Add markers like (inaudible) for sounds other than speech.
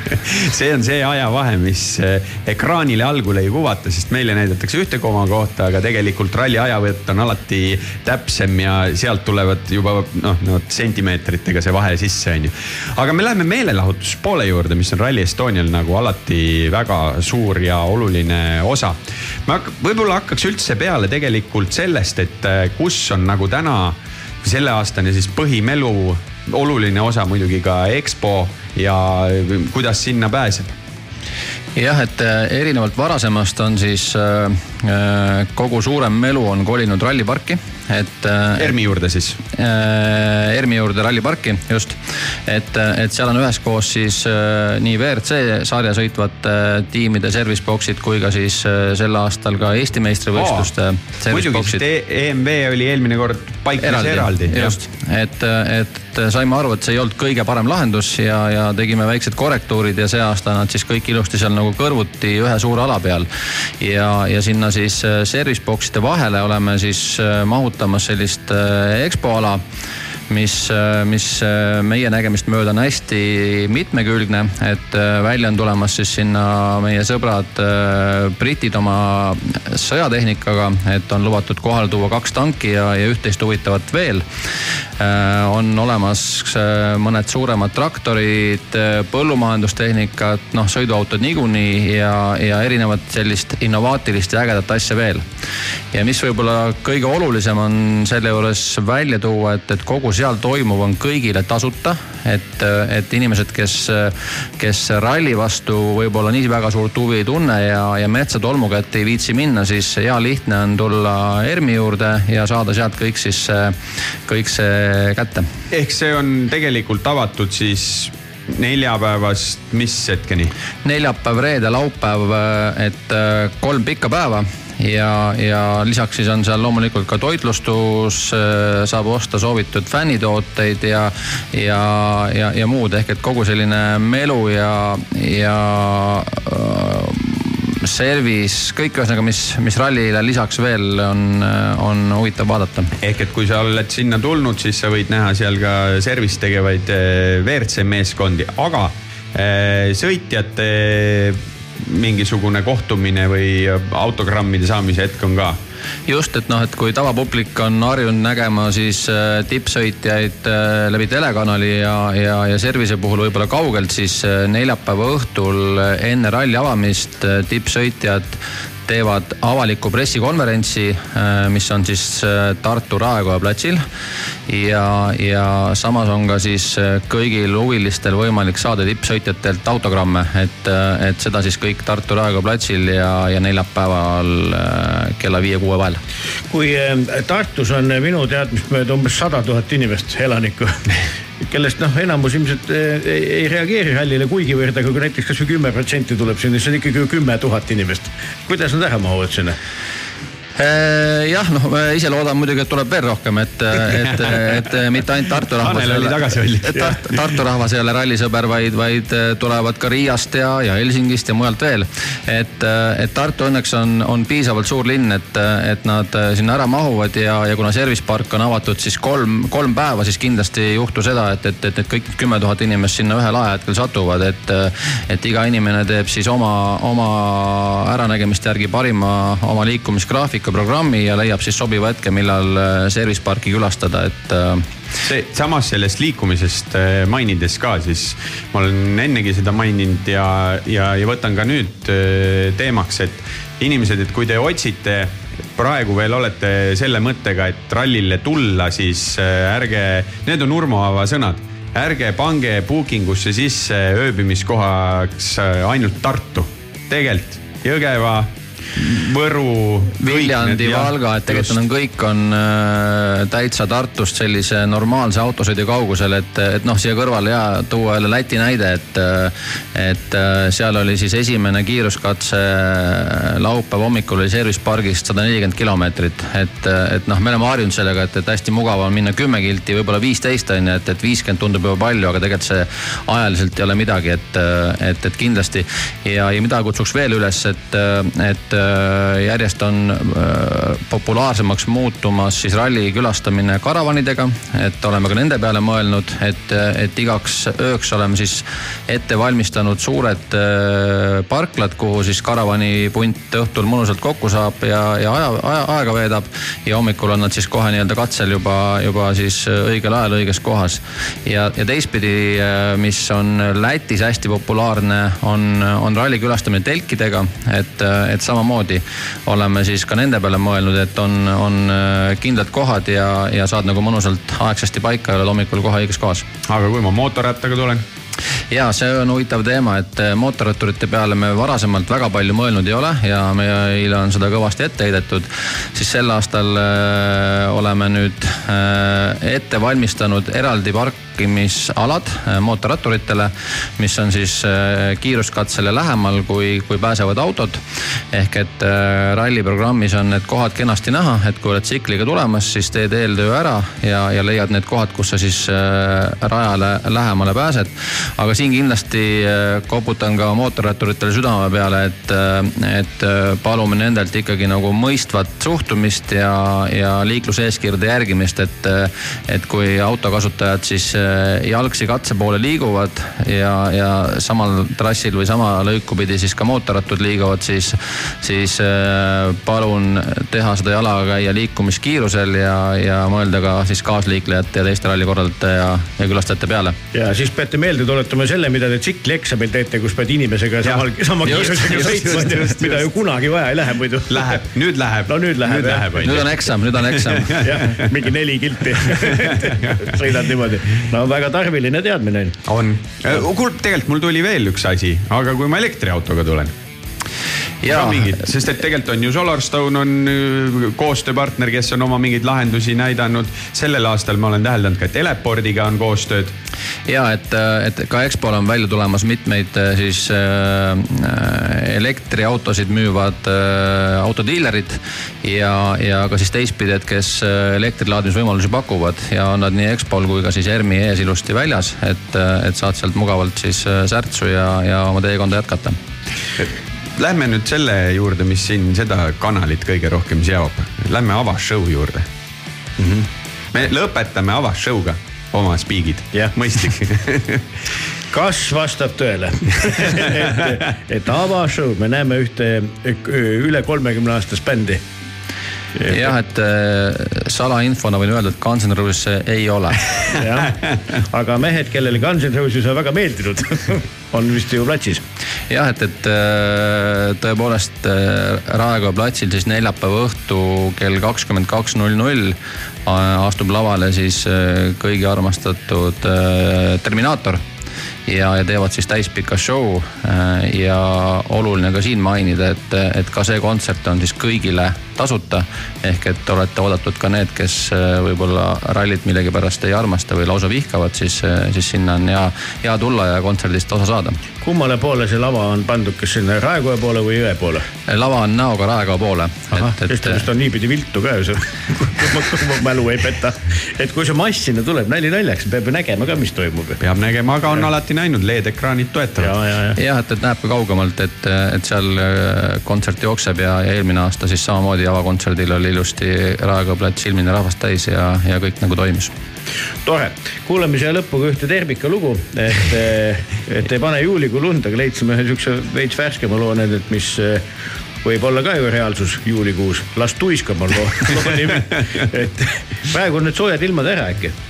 see on see ajavahe, mis ekraanile algul ei kuvata, sest meile näidatakse ühte koma kohta, aga tegelikult ralli ajavõtt on alati täpsem ja sealt tulevad juba noh, no sentimeetritega see vahe sisse, on ju. aga me läheme meelelahutuspoole juurde, mis on Rally Estonial nagu alati väga suur ja oluline osa. ma võib-olla hakkaks üldse peale tegelikult sellest, et äh, kus on nagu täna selleaastane siis põhimelu oluline osa muidugi ka EXPO ja kuidas sinna pääseb jah, et äh, erinevalt varasemast on siis äh, kogu suurem melu on kolinud ralliparki et. ERMi juurde siis? ERMi juurde ralliparki, just. et, et seal on üheskoos siis nii WRC sarja sõitvate tiimide service box'id kui ka siis sel aastal ka Eesti meistrivõistluste oh,. muidugi, sest EMV oli eelmine kord paiknes eraldi. just, et, et saime aru, et see ei olnud kõige parem lahendus ja, ja tegime väiksed korrektuurid ja see aasta nad siis kõik ilusti seal nagu kõrvuti ühe suure ala peal. ja, ja sinna siis service box'ide vahele oleme siis mahutanud kasutamas sellist äh, EXPO-ala mis, mis äh, meie nägemist mööda on hästi mitmekülgne, et äh, välja on tulemas siis sinna meie sõbrad britid oma sõjatehnikaga, et on lubatud kohale tuua kaks tanki ja, ja üht-teist huvitavat veel. On olemas mõned suuremad traktorid, põllumajandustehnikat, noh sõiduautod niikuinii ja, ja erinevat sellist innovaatilist ja ägedat asja veel. ja mis võib-olla kõige olulisem on selle juures välja tuua, et, et kogu seal toimuv on kõigile tasuta. et, et inimesed, kes, kes ralli vastu võib-olla nii väga suurt huvi ei tunne ja, ja metsatolmu kätte ei viitsi minna, siis hea lihtne on tulla ERMi juurde ja saada sealt kõik siis, kõik see kätte. ehk see on tegelikult avatud siis neljapäevast mis hetkeni? neljapäev, reede, laupäev, et kolm pikka päeva ja, ja lisaks siis on seal loomulikult ka toitlustus, äh, saab osta soovitud fännitooteid ja, ja, ja, ja muud ehk et kogu selline melu ja, ja äh, service, kõik ühesõnaga, mis, mis rallile lisaks veel on, on huvitav vaadata. ehk et kui sa oled sinna tulnud, siis sa võid näha seal ka service tegevaid äh, WRC meeskondi, aga sõitjate mingisugune kohtumine või autogrammide saamise hetk on ka? Just, et noh, et kui tavapublik on harjunud nägema siis äh, tippsõitjaid äh, läbi telekanali ja, ja, ja service'i puhul võib-olla kaugelt, siis äh, neljapäeva õhtul enne ralli avamist tippsõitjad teevad avaliku pressikonverentsi, äh, mis on siis äh, Tartu Raekoja platsil. ja, ja samas on ka siis äh, kõigil huvilistel võimalik saada tippsõitjatelt autogramme, et, et seda siis kõik Tartu Raekoja platsil ja, ja neljapäeval kella viie-kuue vahel. kui Tartus on minu teadmist mööda umbes sada tuhat inimest, elanikku (laughs) kellest noh, enamus ilmselt ei, ei reageeri rallile kuigivõrd, aga kui näiteks kasvõi kümme protsenti tuleb sinna, siis on ikkagi ju kümme tuhat inimest. kuidas nad ära mahuvad sinna? Äh, jah, noh, ise loodan muidugi, et tuleb veel rohkem, et, (laughs) et, et mitte ainult Tartu rahvas. Tanel oli tagasihoidlik. Tart, Tartu rahvas ei ole rallisõber, vaid, vaid tulevad ka Riiast ja, ja Helsingist ja mujalt veel. et, et Tartu õnneks on, on piisavalt suur linn, et, et nad sinna ära mahuvad ja, ja kuna service park on avatud siis kolm, kolm päeva, siis kindlasti ei juhtu seda, et, et, et, et kõik need kümme tuhat inimest sinna ühel ajahetkel satuvad, et, et iga inimene teeb siis oma, oma äranägemiste järgi parima oma liikumisgraafiku programmi ja leiab siis sobiva hetke, millal äh, service parki külastada, et äh, see samas sellest liikumisest äh, mainides ka, siis ma olen ennegi seda maininud ja, ja, ja võtan ka nüüd teemaks, et inimesed, et kui te otsite praegu veel olete selle mõttega, et rallile tulla, siis ärge, need on Urmo Aava sõnad. ärge pange booking usse sisse ööbimiskohaks ainult Tartu. tegelikult Jõgeva, Võru. Viljandi, Valga, et tegelikult on kõik on äh, täitsa Tartust sellise normaalse autosõidu kaugusel, et, et noh, siia kõrvale ja tuua jälle Läti näide, et. et äh, seal oli siis esimene kiiruskatse äh, laupäeva hommikul oli Service pargist sada nelikümmend kilomeetrit. et, et noh, me oleme harjunud sellega, et, et hästi mugav on minna kümme kilti, võib-olla viisteist on ju, et, et viiskümmend tundub juba palju, aga tegelikult see ajaliselt ei ole midagi, et, et, et kindlasti. ja, ja mida kutsuks veel üles, et, et äh, järjest on äh, populaarsemaks muutumas siis ralli külastamine karavanidega. et oleme ka nende peale mõelnud, et, et igaks ööks oleme siis ette valmistanud suured äh, parklad, kuhu siis karavanipunt õhtul mõnusalt kokku saab ja, ja aja, aja, aega veedab. ja hommikul on nad siis kohe nii-öelda katsel juba, juba siis õigel ajal õiges kohas. ja, ja teistpidi, mis on Lätis hästi populaarne, on, on ralli külastamine telkidega, et, et samamoodi oleme siis ka nende peale mõelnud, et on, on äh, kindlad kohad ja, ja saad nagu mõnusalt aegsasti paika ja oled hommikul kohe õiges kohas. aga kui ma mootorrattaga tulen? ja see on huvitav teema, et äh, mootorratturite peale me varasemalt väga palju mõelnud ei ole ja meile on seda kõvasti ette heidetud. siis sel aastal äh, oleme nüüd ette valmistanud eraldi parkimisalad äh, mootorratturitele, mis on siis äh, kiiruskatsele lähemal, kui, kui pääsevad autod. ehk et äh, ralliprogrammis on need kohad kenasti näha, et kui oled tsikliga tulemas, siis teed eeltöö ära ja, ja leiad need kohad, kus sa siis rajale lähemale pääsed aga siin kindlasti koputan ka mootorratturitele südame peale, et, et palume nendelt ikkagi nagu mõistvat suhtumist ja, ja liikluseeskirjade järgimist, et, et kui autokasutajad siis jalgsi katse poole liiguvad ja, ja samal trassil või sama lõiku pidi siis ka mootorrattud liiguvad, siis, siis palun teha seda jalakäija liikumiskiirusel ja, ja mõelda ka siis kaasliiklejate ja teiste rallikorraldajate ja, ja külastajate peale. ja siis peate meelde tuletama selle, mida te tsiklieksamil teete, kus pead inimesega samal, sama kiirusega sõitma mida ju kunagi vaja ei lähe muidu. Läheb, nüüd läheb. no nüüd läheb nüüd läheb, nüüd on eksam, nüüd on eksam (laughs) jah, mingi neli kilti (laughs) sõidad niimoodi. No väga tarviline teadmine on. on. kuule, tegelikult mul tuli veel üks asi, aga kui ma elektriautoga tulen Ka mingid, sest et tegelikult on ju Solarstone on äh, koostööpartner, kes on oma mingeid lahendusi näidanud. sellel aastal ma olen täheldanud ka, et Elepordiga on koostööd. ja et, et ka EXPO-l on välja tulemas mitmeid äh, siis äh, elektriautosid müüvad äh, autodiilerid ja, ja ka siis teistpidi, et kes äh, elektrilaadimisvõimalusi pakuvad ja on nad nii EXPO-l kui ka siis ERMi ees ilusti väljas, et, et saad sealt mugavalt siis äh, särtsu ja, ja oma teekonda jätkata Lähme nüüd selle juurde, mis siin seda kanalit kõige rohkem seob. Lähme avashow juurde mm. -hmm. me lõpetame avashow'ga oma spiigid, mõistlik (laughs) kas vastab tõele, (laughs) et, et avashow, me näeme ühte üle kolmekümne aastast bändi. jah, et äh, salainfona võin öelda, et Guns N Roses ei ole. (laughs) jah, aga mehed, kellele Guns N Roses on väga meeldinud, (laughs) on vist ju platsis. jah, et, et äh, tõepoolest äh, Raekoja platsil siis neljapäeva õhtu kell kakskümmend kaks null null astub lavale siis äh, kõigi armastatud äh, Terminaator ja, ja teevad siis täispika show. ja oluline ka siin mainida, et, et ka see kontsert on siis kõigile tasuta. ehk et olete oodatud ka need, kes äh, võib-olla rallit millegipärast ei armasta või lausa vihkavad, siis, siis sinna on hea, hea tulla ja kontserdist osa saada. kummale poole see lava on pandud, kas sinna Raekoja poole või jõe poole? lava on näoga Raekoja poole. sest vist on niipidi viltu ka ju see, kui mu mälu ei peta. et kui see mass sinna tuleb, nali naljaks, peab ju nägema ka, mis toimub. peab nägema, aga on alati näinud, LED-ekraanid toetavad. jah, et, et näeb ka kaugemalt, et, et seal äh, kontsert jookseb ja, ja eelmine aasta siis samamoodi avakontserdil oli ilusti Raekoja plats silmini rahvast täis ja, ja kõik nagu toimis. tore, kuulame siia lõppu ka ühte Terbika lugu, et, et ei pane juulikuu lund, aga leidsime ühe siukse veits värskema loo nüüd, et mis eh, võib olla ka ju reaalsus juulikuus. las tuiskab on loo, loo nimi. (laughs) et praegu on need soojad ilmad ära äkki